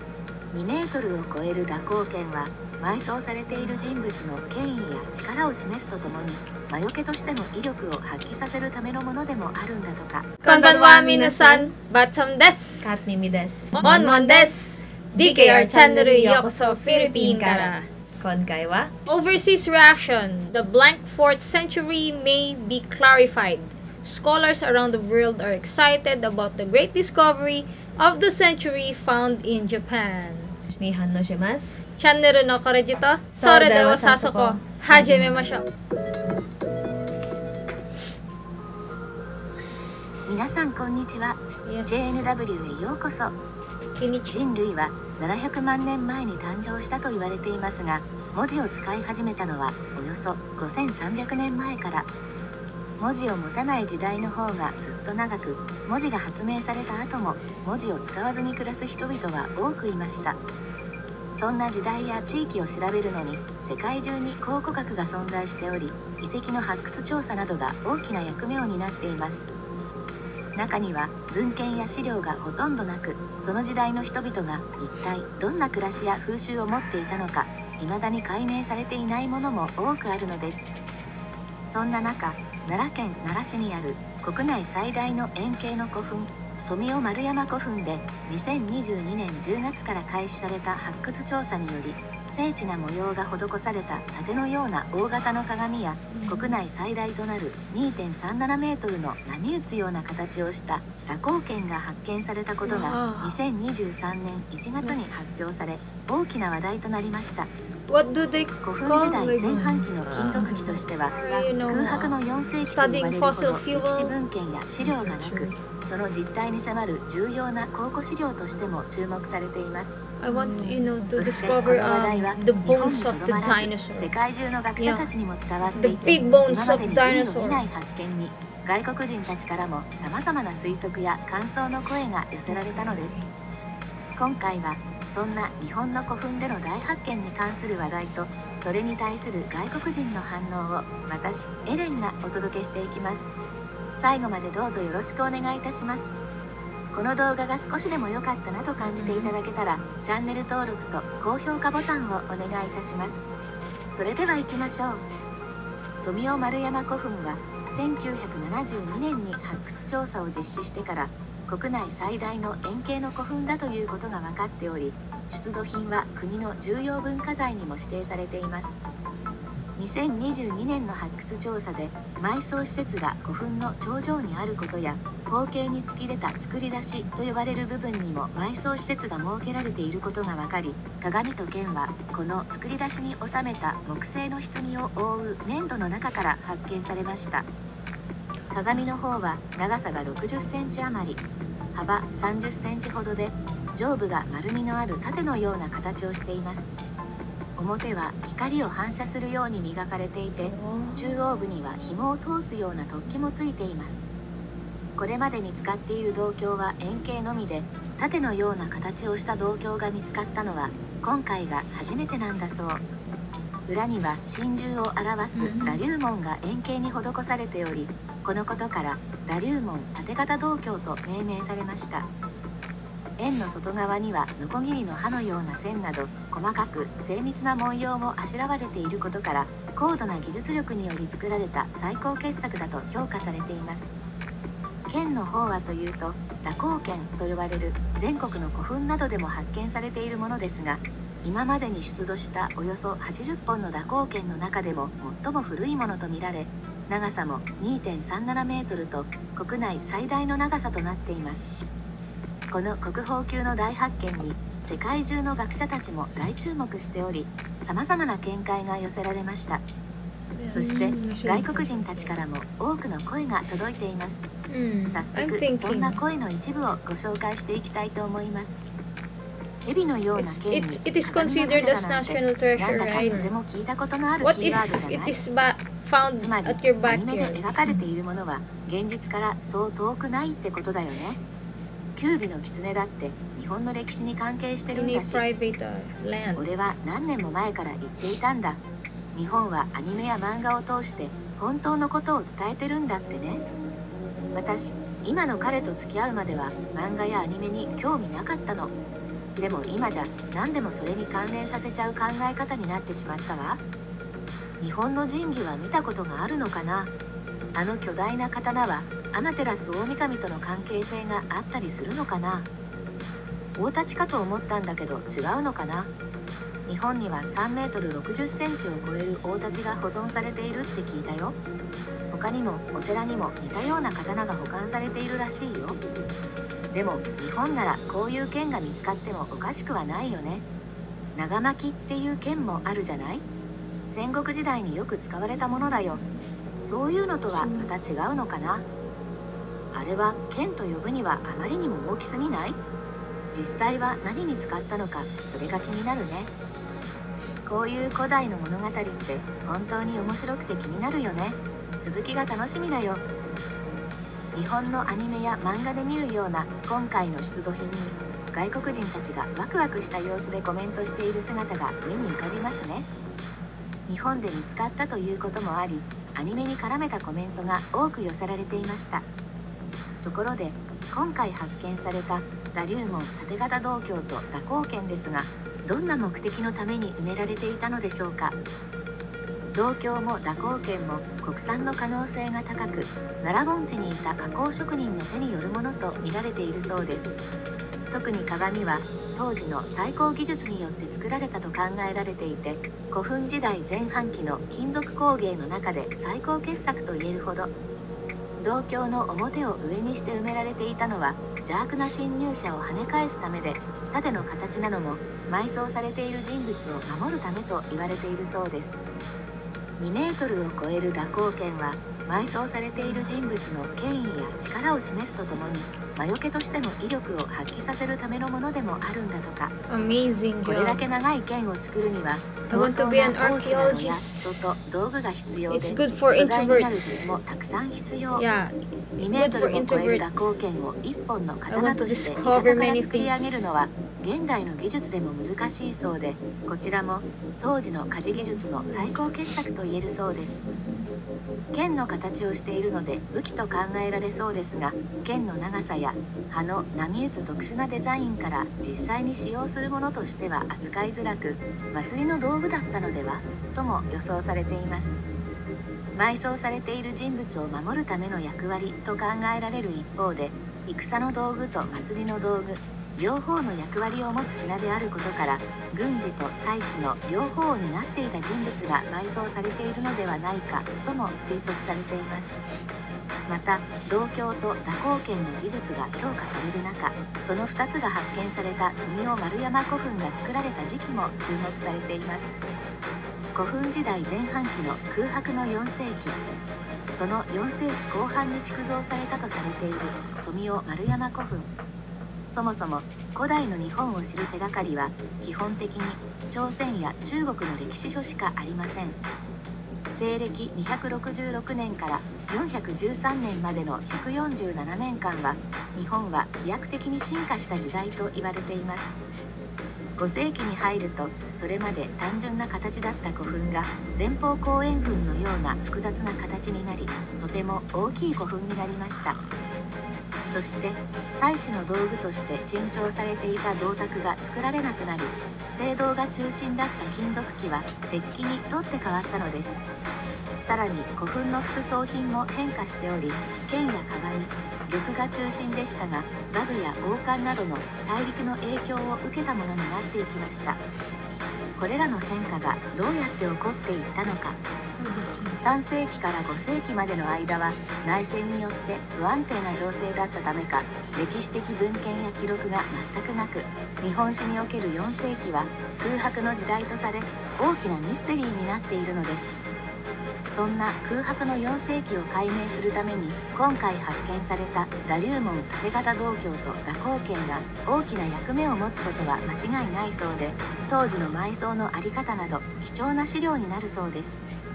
2メートルを超える蛇行剣は埋葬されている人物の権威や力を示すとともに魔除けとしての威力を発揮させるためのものでもあるんだとか。こんばんは皆さんバトムですカッミミですモンモンです DKR チャンネルへようこそフィリピンから今回は Overseas reaction The blank 4th century may be clarified Scholars around the world are excited about the great discovery of the century found in Japan に反応しますチャンネルのこれじとそれでは早速始めましょう皆さんこんにちは Yes JNW へようこそ人類は700万年前に誕生したと言われていますが文字を使い始めたのはおよそ5300年前から。文字を持たない時代の方がずっと長く文字が発明された後も文字を使わずに暮らす人々は多くいました。そんな時代や地域を調べるのに世界中に考古学が存在しており遺跡の発掘調査などが大きな役目を担っています。中には文献や資料がほとんどなくその時代の人々が一体どんな暮らしや風習を持っていたのか未だに解明されていないものも多くあるのです。そんな中奈良県奈良市にある国内最大の円形の古墳富雄丸山古墳で2022年10月から開始された発掘調査により精緻な模様が施された盾のような大型の鏡や国内最大となる2.37メートルの波打つような形をした蛇行剣が発見されたことが2023年1月に発表され大きな話題となりました What do they 古墳 call 時代?前半期の金属器としては空白の4世紀と言われる史文献や資料がなくその実態に迫る重要な考古資料としても注目されています。I want you know そ to discover um, 日 the bones と of ど the dinosaur 世界中の学者たちにも伝わってい The て big bones of dinosaur 外国人たちからも様々な推測や感想の声が寄せられたのです。今回はそんな日本の古墳での大発見に関する話題とそれに対する外国人の反応を私エレンがお届けしていきます。最後までどうぞよろしくお願いいたします。この動画が少しでも良かったなと感じていただけたらチャンネル登録と高評価ボタンをお願いいたします。それでは行きましょう。富雄丸山古墳は1972年に発掘調査を実施してから国内最大の円形の古墳だということが分かっており出土品は国の重要文化財にも指定されています。2022年の発掘調査で埋葬施設が古墳の頂上にあることや後継に突き出た作り出しと呼ばれる部分にも埋葬施設が設けられていることが分かり鏡と剣はこの作り出しに収めた木製の棺を覆う粘土の中から発見されました。鏡の方は長さが60センチ余り幅30センチほどで上部が丸みのある盾のような形をしています。表は光を反射するように磨かれていて中央部には紐を通すような突起もついています。これまでに使っている銅鏡は円形のみで盾のような形をした銅鏡が見つかったのは今回が初めてなんだそう。裏には真珠を表すダリュー門が円形に施されておりこのことからダリュー門縦型銅鏡と命名されました。円の外側にはノコギリの刃のような線など細かく精密な文様もあしらわれていることから高度な技術力により作られた最高傑作だと評価されています。剣の方はというと蛇行剣と呼ばれる全国の古墳などでも発見されているものですが今までに出土したおよそ80本の蛇行剣の中でも最も古いものとみられ長さも2.37メートルと国内最大の長さとなっています。この国宝級の大発見に世界中の学者たちも大注目しており様々な見解が寄せられました。そして外国人たちからも多くの声が届いています。Hmm, 早速そんな声の一部をご紹介していきたいと思います it's, it's, it is considered 盾 as national treasure right? What if it is ba- found at your backyard? の狐だって日本の歴史に関係してる uh, 俺は何年も前から言っていたんだ。日本はアニメや漫画を通して本当のことを伝えてるんだってね。私今の彼と付き合うまでは漫画やアニメに興味なかったのでも今じゃ何でもそれに関連させちゃう考え方になってしまったわ。日本の神器は見たことがあるのかな。あの巨大な刀はアマテラス大神との関係性があったりするのかな。大立ちかと思ったんだけど違うのかな。日本には3メートル60センチを超える大立ちが保存されているって聞いたよ。他にもお寺にも似たような刀が保管されているらしいよ。でも日本ならこういう剣が見つかってもおかしくはないよね。長巻っていう剣もあるじゃない？戦国時代によく使われたものだよ。そういうのとはまた違うのかな？あれは剣と呼ぶにはあまりにも大きすぎない？実際は何に使ったのかそれが気になるね。こういう古代の物語って本当に面白くて気になるよね。続きが楽しみだよ日本のアニメや漫画で見るような今回の出土品に外国人たちがワクワクした様子でコメントしている姿が目に浮かびますね。日本で見つかったということもありアニメに絡めたコメントが多く寄せられていました。ところで今回発見された打竜門縦型銅鏡と蛇行剣ですがどんな目的のために埋められていたのでしょうか。銅鏡も蛇行剣も国産の可能性が高く奈良盆地にいた加工職人の手によるものと見られているそうです。特に鏡は当時の最高技術によって作られたと考えられていて古墳時代前半期の金属工芸の中で最高傑作と言えるほど銅鏡の表を上にして埋められていたのは邪悪な侵入者を跳ね返すためで盾の形なのも埋葬されている人物を守るためと言われているそうです。2メートルを超える蛇行剣は埋葬されている人物の権威や力を示すとともに魔除けとしての威力を発揮させるためのものでもあるんだとか Amazing これだ.け長い剣を作るには相当な大きなのや.人と道具が必要で It's good もたくさん必要 Yeah, 2メートルを超える.蛇行剣を1本の刀として discover から作り上げる.のは現代の技術でも難しいそうでこちらも当時の鍛冶技術の最高傑作と言えるそうです。剣の形をしているので武器と考えられそうですが剣の長さや刃の波打つ特殊なデザインから実際に使用するものとしては扱いづらく祭りの道具だったのではとも予想されています。埋葬されている人物を守るための役割と考えられる一方で戦の道具と祭りの道具両方の役割を持つ品であることから軍事と祭祀の両方を担っていた人物が埋葬されているのではないかとも推測されています。また銅鏡と蛇行剣の技術が評価される中その2つが発見された富雄丸山古墳が作られた時期も注目されています。古墳時代前半期の空白の4世紀その4世紀後半に築造されたとされている富雄丸山古墳。そもそも古代の日本を知る手がかりは基本的に朝鮮や中国の歴史書しかありません。西暦266年から413年までの147年間は日本は飛躍的に進化した時代と言われています。5世紀に入るとそれまで単純な形だった古墳が前方後円墳のような複雑な形になりとても大きい古墳になりました。そして祭祀の道具として珍重されていた銅鐸が作られなくなり青銅が中心だった金属器は鉄器に取って変わったのです。さらに古墳の副葬品も変化しており剣や鏡玉が中心でしたが馬具や王冠などの大陸の影響を受けたものになっていきました。これらの変化がどうやって起こっていったのか。3世紀から5世紀までの間は内戦によって不安定な情勢だったためか歴史的文献や記録が全くなく日本史における4世紀は空白の時代とされ大きなミステリーになっているのです。そんな空白の4世紀を解明するために今回発見されたダリュー門縦型銅鏡と蛇行剣が大きな役目を持つことは間違いないそうで当時の埋葬の在り方など貴重な資料になるそうです。